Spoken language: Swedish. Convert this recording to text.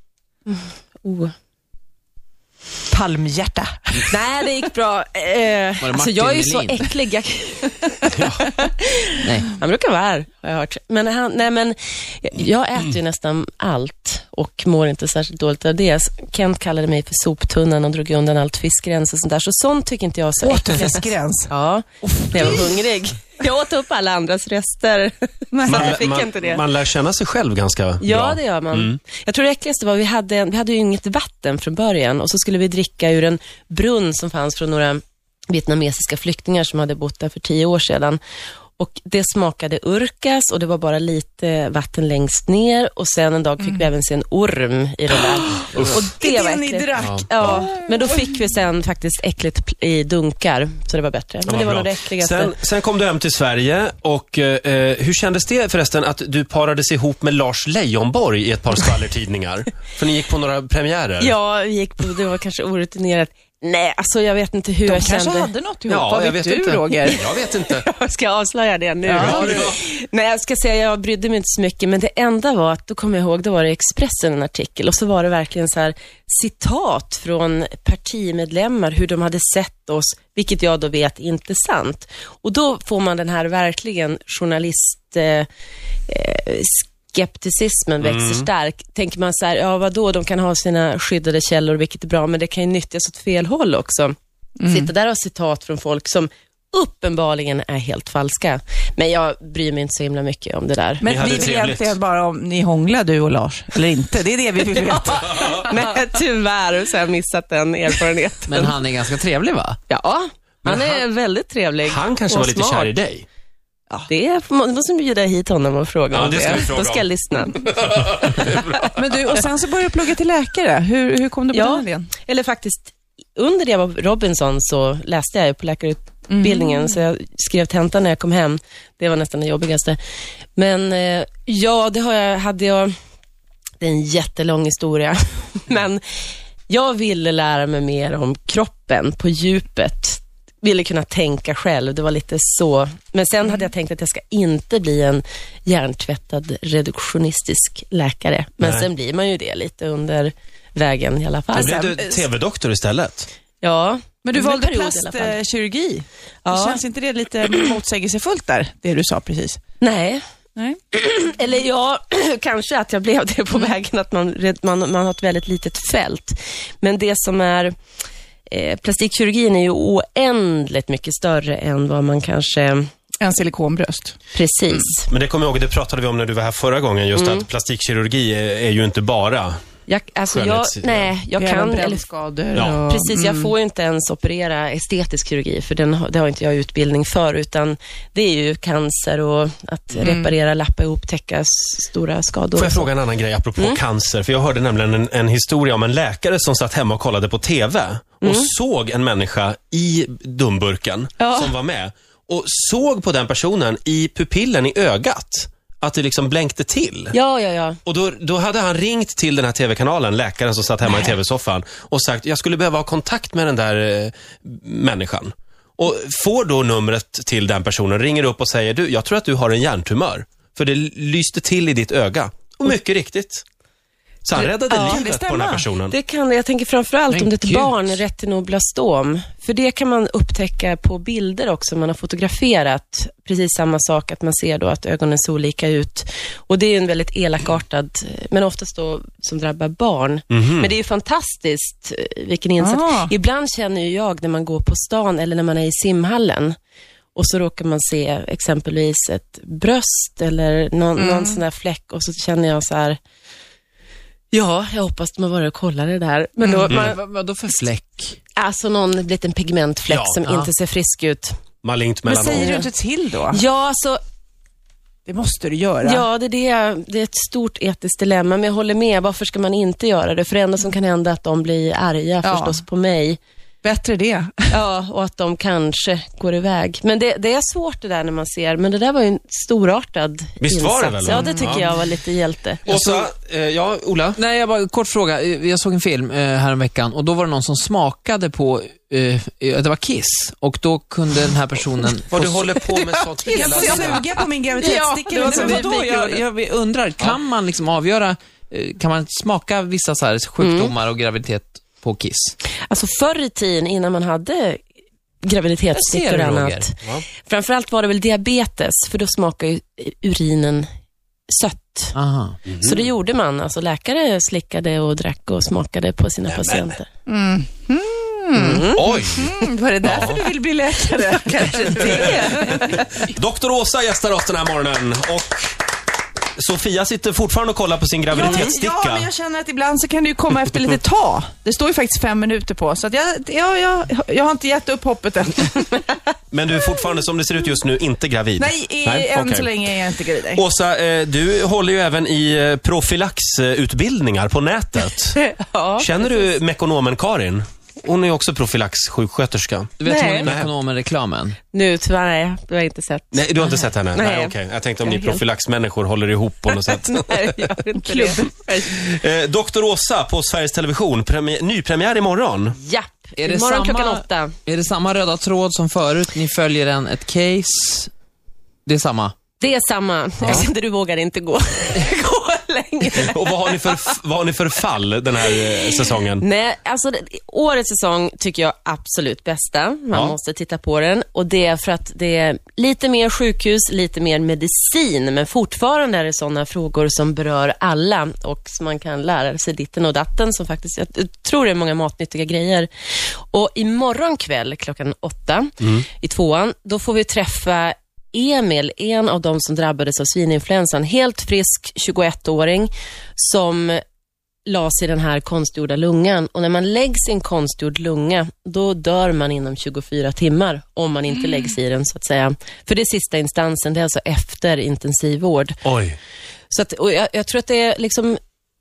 Oh. Palmhjärta. Nej, det gick bra. Eh, alltså Martin jag är ju så Melin? äcklig. Jag, Nej. han brukar vara här, har jag hört. Men, han, nej, men jag äter ju nästan allt och mår inte särskilt dåligt av det. Kent kallade mig för soptunnan och drog undan allt fiskgräns och sånt där. Så sånt tycker inte jag är så äckligt. Återfisksgräns. Ja, när jag var hungrig. Jag åt upp alla andras rester. Så Man, jag fick man, inte det. man lär känna sig själv ganska bra. Mm. Ja, det gör man. Jag tror det äckligaste var, vi hade, en- vi hade ju inget vatten från början och så skulle vi dricka ur en brunn som fanns från några vietnamesiska flyktingar som hade bott där för tio år sedan. Och Det smakade urkas och det var bara lite vatten längst ner och sen en dag fick Mm. vi även se en orm i det där. och det var det ni äckligt. drack. Ja, men då fick vi sen faktiskt äckligt pl- i dunkar, så det var bättre. Men det Vad var nog det bra. äckligaste. sen, sen kom du hem till Sverige och eh, hur kändes det förresten att du parades ihop med Lars Leijonborg i ett par skvallertidningar? För ni gick på några premiärer. Ja, vi gick på, det var kanske orutinerat. Nej, alltså jag vet inte hur De jag kanske kände. hade något ihop. Vad vet, du Roger? Jag vet inte. Ska jag avslöja det nu? Ja, det Nej, jag ska säga jag brydde mig inte så mycket, men det enda var att, då kommer jag ihåg, då var det i Expressen en artikel och så var det verkligen så här citat från partimedlemmar, hur de hade sett oss, vilket jag då vet inte är sant. Och då får man den här verkligen journalist... Eh, eh, skepticismen växer Mm. stark. Tänker man så här, ja vadå, de kan ha sina skyddade källor, vilket är bra, men det kan ju nyttjas åt fel håll också. Sitta där och ha citat från folk som uppenbarligen är helt falska. Men jag bryr mig inte så himla mycket om det där. Ni Men hade vi vill trevligt. egentligen bara om ni hånglar du och Lars, eller inte. Det är det vi vill veta. Men tyvärr så har jag missat den erfarenheten. Men han är ganska trevlig va? ja, han är väldigt trevlig. Han kanske och var lite smart. kär i dig. Det får man- då måste vi bjuda hit honom och fråga Ja, om det ska vi fråga Då ska jag om. lyssna. Men du, och sen så började du plugga till läkare. Hur, hur kom du på Ja. den idén? Eller faktiskt, under det jag var på Robinson så läste jag ju på läkarutbildningen, så jag skrev tenta när jag kom hem. Det var nästan det jobbigaste. Men eh, ja, det har jag, hade jag... Det är en jättelång historia, men jag ville lära mig mer om kroppen på djupet. Ville kunna tänka själv, det var lite så. Men sen hade jag tänkt att jag ska inte bli en hjärntvättad reduktionistisk läkare. Men Nej. sen blir man ju det lite under vägen i alla fall. Då blev du TV-doktor istället. Ja. Men du under valde period i alla fall. plastkirurgi. Ja. Känns inte det lite motsägelsefullt där, det du sa precis? Nej. Nej. Eller ja, kanske att jag blev det på vägen, att man, red- man, man har ett väldigt litet fält. Men det som är... Eh, plastikkirurgin är ju oändligt mycket större än vad man kanske... En silikonbröst. Precis. Men det kommer jag ihåg, det pratade vi om när du var här förra gången, just Mm. att plastikkirurgi är, är ju inte bara... Jag, alltså jag, Skönhetssidan. nej, jag kan... Eller, brännskador Ja. och... precis, jag får ju inte ens operera estetisk kirurgi, för den, har- det har inte jag utbildning för, utan det är ju cancer och att reparera, lappa ihop, täcka s- stora skador. Får jag fråga en annan grej apropå cancer? För jag hörde nämligen en, en historia om en läkare som satt hemma och kollade på TV. och såg en människa i dumburken Ja. som var med och såg på den personen i pupillen i ögat att det liksom blänkte till. Ja, ja, ja. Och då, då hade han ringt till den här TV-kanalen, läkaren som satt hemma i TV-soffan och sagt, jag skulle behöva ha kontakt med den där eh, människan. Och får då numret till den personen, ringer upp och säger, du, jag tror att du har en hjärntumör. För det lyste till i ditt öga. Och mycket riktigt. Så han räddade ja, det livet på den stämmer. här personen. Det kan det. Jag tänker framförallt Men om det är ett gud. barn, retinoblastom. För det kan man upptäcka på bilder också, man har fotograferat. Precis samma sak, att man ser då att ögonen ser olika ut. Och det är ju en väldigt elakartad, men oftast då som drabbar barn. Mhm. Men det är ju fantastiskt eh, vilken insats. Ah. Ibland känner ju jag när man går på stan eller när man är i simhallen och så råkar man se exempelvis ett bröst eller någon, någon sån där fläck och så känner jag så här, Ja, jag hoppas de har varit och kollat det där. Men då, Mm. man, Vad, vadå för fläck? alltså någon liten pigmentfläck Ja, som ja. inte ser frisk ut. Malignt Men mellan säger du inte till då? Ja, alltså, Det måste du göra. ja det, är det, det är ett stort etiskt dilemma, men jag håller med. Varför ska man inte göra det? För det enda som kan hända är att de blir arga Ja. förstås på mig. Bättre det. Ja, och att de kanske går iväg. Men det, det är svårt det där när man ser, men det där var ju en storartad Visst var insats. det väl? Ja, det tycker Ja. jag var lite hjälte. Åsa, eh, ja, Ola? Nej, jag bara, kort fråga. Eh, Jag såg en film eh, häromveckan och då var det någon som smakade på, eh, eh, det var Kiss. Och då kunde den här personen... Vad få- du håller på med sånt hela Jag ska tiden. suga på min det var graviditetsstickare. så Men vadå? vi- jag, jag undrar, kan man liksom avgöra, eh, kan man smaka vissa så här sjukdomar och graviditet på Kiss? Alltså förr i tiden innan man hade Jag ser graviditetsstickor det, och Roger. annat. Framförallt var det väl diabetes, för då smakar ju urinen sött. Aha. Så det gjorde man. Alltså läkare slickade och drack och smakade på sina patienter. Oj! Mm, Var det därför du vill bli läkare? Kanske det. Doktor Åsa gästar oss den här morgonen och Sofia sitter fortfarande och kollar på sin Ja men, graviditetssticka. ja, men jag känner att ibland så kan det ju komma efter lite ta. Det står ju faktiskt fem minuter på, så att jag, jag, jag, jag har inte gett upp hoppet än. Men du är fortfarande, som det ser ut just nu, inte gravid? Nej, i, än okej. så länge är jag inte gravid. Åsa, eh, du håller ju även i eh, profylaxutbildningar på nätet. Ja. Känner du mekonomen Karin? Hon är ju också profylaxsjuksköterska. Du vet Nej. hon är ekonomen-reklamen? Nu tyvärr, nej, det har jag inte sett. Nej, du har inte sett henne? Nej. okej. Jag tänkte om ni profylaxmänniskor håller ihop på något sätt. Nej, jag har inte det. Eh, Doktor Åsa på Sveriges Television, premiär, nypremiär imorgon. Japp, Är det imorgon samma- klockan åtta. Är det samma röda tråd som förut? Ni följer en, ett case? Det är samma? Det är samma. Jag kände du vågade inte gå, gå längre. Och vad har, ni för, vad har ni för fall den här eh, säsongen? Nej, alltså det- årets säsong tycker jag absolut bästa. Man Ja. måste titta på den. Och det är för att det är lite mer sjukhus, lite mer medicin, men fortfarande är det sådana frågor som berör alla och som man kan lära sig ditten och datten som faktiskt, jag tror det är många matnyttiga grejer. Och imorgon kväll klockan åtta Mm. i tvåan, då får vi träffa Emil, en av de som drabbades av svininfluensan, helt frisk 21-åring som lades i den här konstgjorda lungan. Och när man läggs i en konstgjord lunga, då dör man inom 24 timmar om man inte läggs i den, så att säga. För det är sista instansen, det är alltså efter intensivvård. Oj. Så att, och jag, jag tror att det är liksom